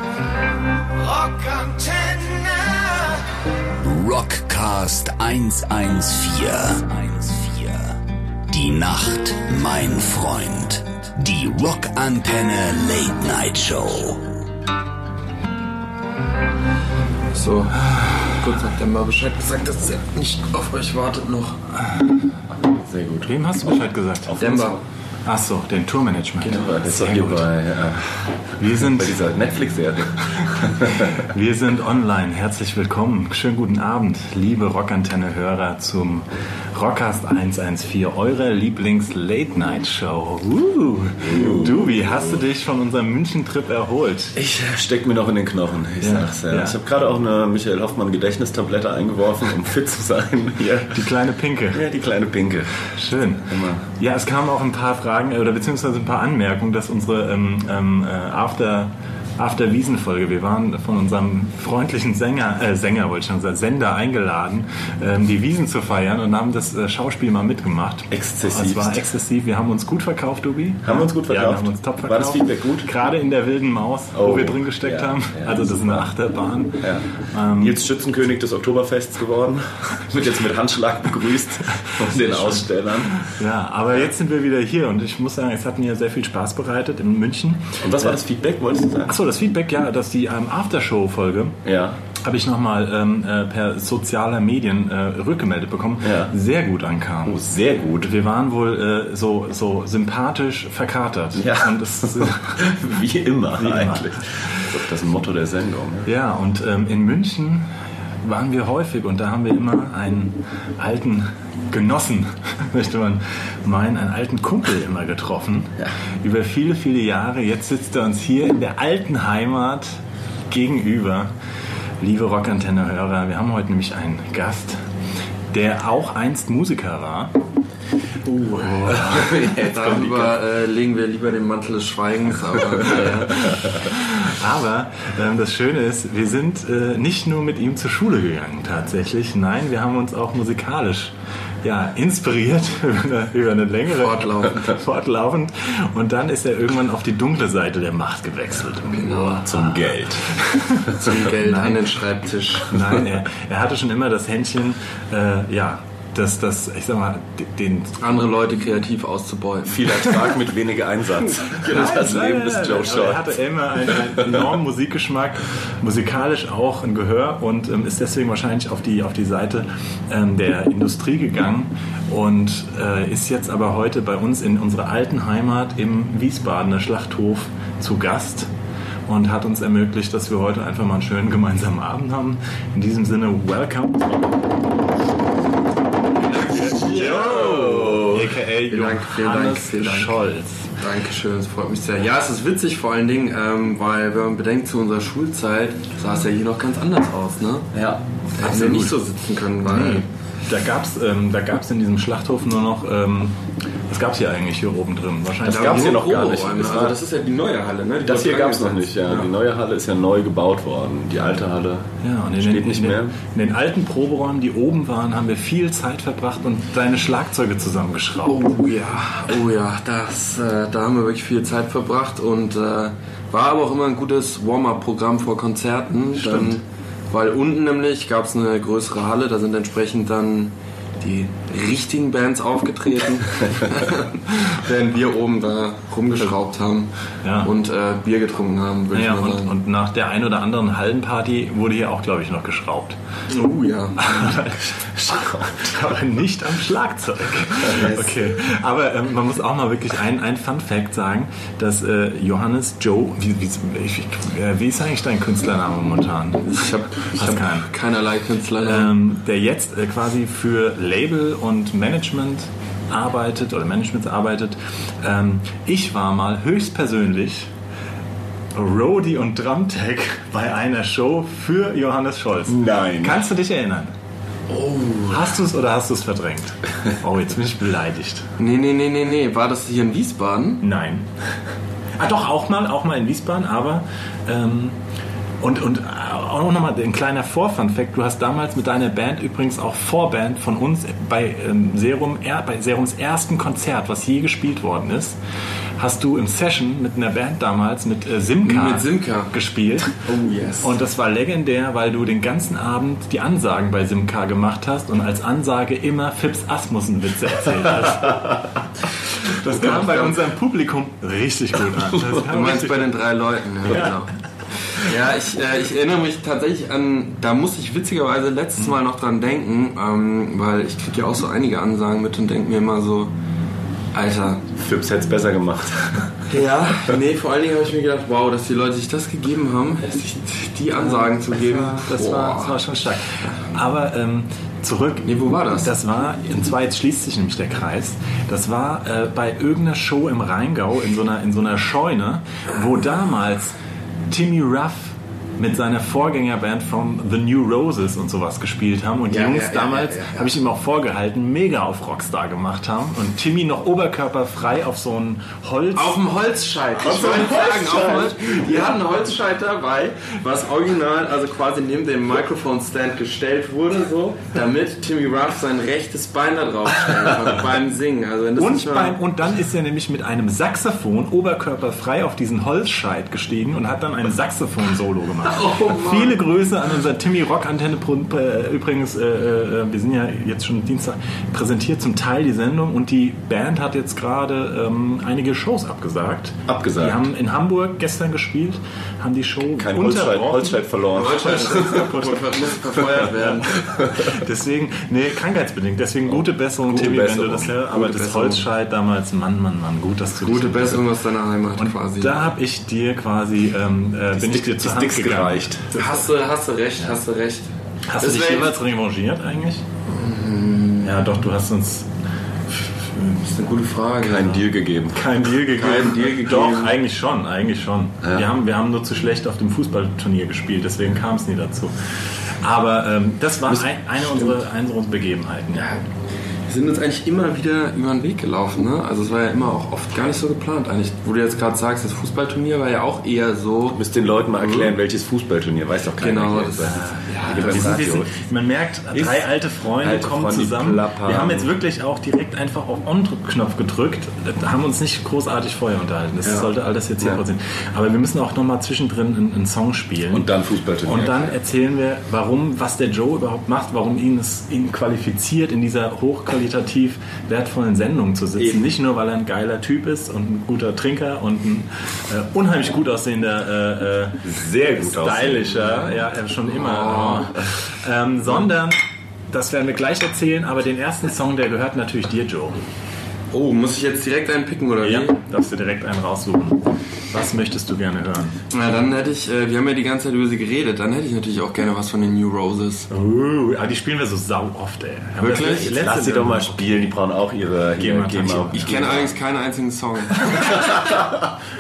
Podcast 114. Die Nacht, mein Freund. Die Rockantenne Late Night Show. So, kurz nachdem er Bescheid gesagt, dass er nicht auf euch wartet noch. Sehr gut. Wem hast du Bescheid gesagt? Auf Denver. Achso, den Tourmanagement. Jetzt Genau, doch Sehr hier gut. bei, äh, Wir sind, bei dieser Netflix-Serie. wir sind online. Herzlich willkommen. Schönen guten Abend, liebe Rockantenne-Hörer zum Rockcast 114, eure Lieblings-Late-Night-Show. Uh. Du, wie hast du dich von unserem München-Trip erholt? Ich steck mir noch in den Knochen. Ich Ja, sag's ja. ja. Ich habe gerade auch eine Michael Hoffmann Gedächtnistablette eingeworfen, um fit zu sein. Hier. Die kleine Pinke. Ja, die kleine Pinke. Schön. Immer. Ja, es kamen auch ein paar Fragen äh, oder beziehungsweise ein paar Anmerkungen, dass unsere ähm, ähm, äh, After, After Wiesen-Folge, wir waren von unserem freundlichen Sänger, äh, Sänger wollte ich schon sagen, Sender eingeladen, ähm, die Wiesen zu feiern und haben das äh, Schauspiel mal mitgemacht. Exzessiv. Es war exzessiv. Wir haben uns gut verkauft, Dubi. Haben wir uns gut Ja, wir verkauft? haben uns top verkauft. War das Feedback gut? Gerade in der wilden Maus, Oh, wo wir drin gesteckt ja, haben. ja, also das ist eine Achterbahn. Ja. Ähm. Nils Schützenkönig des Oktoberfests geworden. Wird jetzt mit Handschlag begrüßt von den Ausstellern. Ja, aber jetzt sind wir wieder hier und ich muss sagen, es hat mir sehr viel Spaß bereitet in München. Und was war das Feedback, wolltest du sagen? Achso, das Feedback, ja, dass die ähm, Aftershow-Folge Ja. habe ich nochmal ähm, äh, per sozialer Medien äh, rückgemeldet bekommen, Ja. sehr gut ankam. Oh, sehr gut. Wir waren wohl äh, so, so sympathisch verkatert. Ja. Und es, Wie immer immer. eigentlich. Das ist ein Motto der Sendung. ja, und ähm, in München waren wir häufig und da haben wir immer einen alten Genossen, möchte man meinen, einen alten Kumpel immer getroffen. Ja. Über viele, viele Jahre. Jetzt sitzt er uns hier in der alten Heimat gegenüber. Liebe Rockantenne-Hörer, wir haben heute nämlich einen Gast, der auch einst Musiker war. Also, Darüber äh, legen wir lieber den Mantel des Schweigens, aber äh, Aber ähm, das Schöne ist, wir sind äh, nicht nur mit ihm zur Schule gegangen tatsächlich, nein, wir haben uns auch musikalisch ja, inspiriert über eine, über eine längere Fortlaufend. fortlaufend. Und dann ist er irgendwann auf die dunkle Seite der Macht gewechselt. Genau. Zum Geld. zum Geld an den Schreibtisch. Nein, er, er hatte schon immer das Händchen, äh, ja, das, das, ich sag mal, d- den Andere Leute kreativ auszubeuten. Viel Ertrag mit wenig Einsatz. das Genau. Nein, Leben nein, ist nein, Joe nein. Aber Er Short. hatte immer einen, einen enormen Musikgeschmack, musikalisch auch ein Gehör und ähm, ist deswegen wahrscheinlich auf die, auf die Seite ähm, der Industrie gegangen und äh, ist jetzt aber heute bei uns in unserer alten Heimat im Wiesbadener Schlachthof zu Gast. Und hat uns ermöglicht, dass wir heute einfach mal einen schönen gemeinsamen Abend haben. In diesem Sinne, welcome. Yo! AKA Vielen Dank, vielen Dank, Johannes vielen Dank. Scholz. Dankeschön, es freut mich sehr. Ja, es ist witzig vor allen Dingen, ähm, weil wenn man bedenkt, zu unserer Schulzeit sah es ja hier noch ganz anders aus, ne? Ja. Da hätten wir nicht so sitzen können, weil... Da gab es ähm, da gab's in diesem Schlachthof nur noch, ähm, was gab es hier eigentlich hier oben drin? Wahrscheinlich Das gab's hier noch gar nicht. Büroräume, Das war- Also das ist ja die neue Halle, ne? Die Das hier wurde gab es noch nicht, angesetzt. ja. Die neue Halle ist ja neu gebaut worden. Die alte Halle ja, und in steht den, nicht in den, mehr. In den alten Proberäumen, die oben waren, haben wir viel Zeit verbracht und deine Schlagzeuge zusammengeschraubt. Oh ja, oh ja, das, äh, da haben wir wirklich viel Zeit verbracht und äh, war aber auch immer ein gutes Warm-up-Programm vor Konzerten. Dann, weil unten nämlich gab es eine größere Halle, da sind entsprechend dann die richtigen Bands aufgetreten, während wir oben da rumgeschraubt haben Ja. und äh, Bier getrunken haben, würde Ja, ich mal und, sagen. und nach der ein oder anderen Hallenparty wurde hier auch, glaube ich, noch geschraubt. oh ja. Aber nicht am Schlagzeug. Okay. Aber ähm, man muss auch mal wirklich ein, ein Fun Fact sagen, dass äh, Johannes Joe, wie, wie, ich, äh, wie ist eigentlich dein Künstlername momentan? Ich habe Hast keinen. hab keinerlei Künstler. ähm, der jetzt äh, quasi für Label und Management arbeitet oder Management arbeitet. Ähm, ich war mal höchstpersönlich Roadie und Drumtech bei einer Show für Johannes Scholz. Nein. Kannst du dich erinnern? Oh. Hast du es oder hast du es verdrängt? Oh, jetzt bin ich beleidigt. Nee, nee, nee, nee, nee. War das hier in Wiesbaden? Nein. Ah, doch, auch mal, auch mal in Wiesbaden, aber ähm, Und, und auch nochmal ein kleiner Vorfun-Fact. Du hast damals mit deiner Band übrigens auch Vorband von uns bei, ähm, Serum, er, bei Serums ersten Konzert, was je gespielt worden ist, hast du im Session mit einer Band damals, mit äh, Simca, Mit Simca. gespielt. Oh yes. Und das war legendär, weil du den ganzen Abend die Ansagen bei Simca gemacht hast und als Ansage immer Fips Asmussen-Witze erzählt hast. Das kam bei unserem Publikum richtig gut an. Das Du kam meinst richtig bei den drei Leuten, ja, ja. genau. Ja, ich, äh, ich erinnere mich tatsächlich an, da muss ich witzigerweise letztes Mal noch dran denken, ähm, weil ich kriege ja auch so einige Ansagen mit und denke mir immer so, Alter. Fips hätte es besser gemacht. Ja, nee, vor allen Dingen habe ich mir gedacht, wow, dass die Leute sich das gegeben haben, sich die Ansagen zu geben. Das war, das war schon stark. Aber ähm, zurück. Nee, wo war das? Das war, und zwar jetzt schließt sich nämlich der Kreis, das war äh, bei irgendeiner Show im Rheingau in so, einer, in so einer Scheune, wo damals Timmy Ruff mit seiner Vorgängerband von The New Roses und sowas gespielt haben und die Ja, Jungs ja, ja, damals, ja, ja, ja. habe ich ihm auch vorgehalten, mega auf Rockstar gemacht haben und Timmy noch oberkörperfrei auf so ein Holz... Auf dem Holzscheit. Ich wollte sagen, auf dem Holz. Die hatten einen Holzscheit dabei, was original, also quasi neben dem Mikrofonstand gestellt wurde, so, damit Timmy Ruff sein rechtes Bein da drauf stellen kann beim Singen. Also wenn das Und, nicht mal- beim, und dann ist er nämlich mit einem Saxophon oberkörperfrei auf diesen Holzscheit gestiegen und hat dann ein Saxophon-Solo gemacht. Oh, Viele Grüße an unser Timmy Rock Antenne. Pro- äh, Übrigens, äh, äh, wir sind ja jetzt schon Dienstag, präsentiert zum Teil die Sendung und die Band hat jetzt gerade ähm, einige Shows abgesagt. Abgesagt. Die haben in Hamburg gestern gespielt, haben die Show Kein Holzscheit, unterbrochen. Holzscheit verloren. Holzscheit ist kaputt, muss verfeuert werden. Deswegen, nee, krankheitsbedingt. Deswegen gute Besserung, Oh. Gute Timmy, wenn Besserung. du das hörst. Aber Gute das Besserung. Holzscheit damals, Mann, Mann, Mann, gut, dass du Gute dich- Besserung aus deiner Heimat Und quasi. da habe ich dir quasi, ähm, äh, bin ich Stick- dir die zur Hand Sticks gegangen. gereicht. hast du, hast du recht, hast du recht. Hast du dich Deswegen- jeweils revanchiert eigentlich? Ja, doch, du hast uns Das ist eine gute Frage. Keinen Genau. Deal gegeben. keinen Deal gegeben. Keinen Deal gegeben. Doch, eigentlich schon, eigentlich schon. Wir, haben, wir haben nur zu schlecht auf dem Fußballturnier gespielt, deswegen kam es nie dazu. Aber ähm, das war ein, eine, unserer, eine unserer Begebenheiten. Ja. Wir sind uns eigentlich immer wieder über den Weg gelaufen, ne? Also es war ja immer auch oft gar nicht so geplant eigentlich. Wo du jetzt gerade sagst, das Fußballturnier war ja auch eher so. Müsst den Leuten mal Mhm. erklären, welches Fußballturnier. Weiß doch keiner. Genau, das das- ja, Wir sind, wir sind, man merkt, Ist- drei alte Freunde Alte kommen Freunde, die zusammen. plappern. Wir haben jetzt wirklich auch direkt einfach auf On-Knopf gedrückt, äh, haben uns nicht großartig vorher unterhalten. Das sollte alles jetzt hier Ja. kurz sein. Aber wir müssen auch nochmal zwischendrin einen, einen Song spielen. Und dann Fußballturnier. Und dann erzählen wir, warum, was der Joe überhaupt macht, warum ihn es ihn qualifiziert, in dieser hochqualitativ wertvollen Sendung zu sitzen. Eben. Nicht nur, weil er ein geiler Typ ist und ein guter Trinker und ein äh, unheimlich gut aussehender, äh, äh, Sehr gut Oh. stylischer, ja, äh, schon immer, äh, ähm, sondern das werden wir gleich erzählen, aber den ersten Song, der gehört natürlich dir, Joe. Oh, muss ich jetzt direkt einen picken oder Ja, wie? darfst du direkt einen raussuchen. Was möchtest du gerne hören? Na, dann hätte ich, äh, wir haben ja die ganze Zeit über sie geredet, dann hätte ich natürlich auch gerne was von den New Roses. Uh, ah, die spielen wir so sau oft, ey. Haben wir das Wirklich? letzte- Jetzt lass sie doch mal spielen. Die brauchen auch ihre ihre Geh mal, GEMA. Ich kenne allerdings keinen einzigen Song.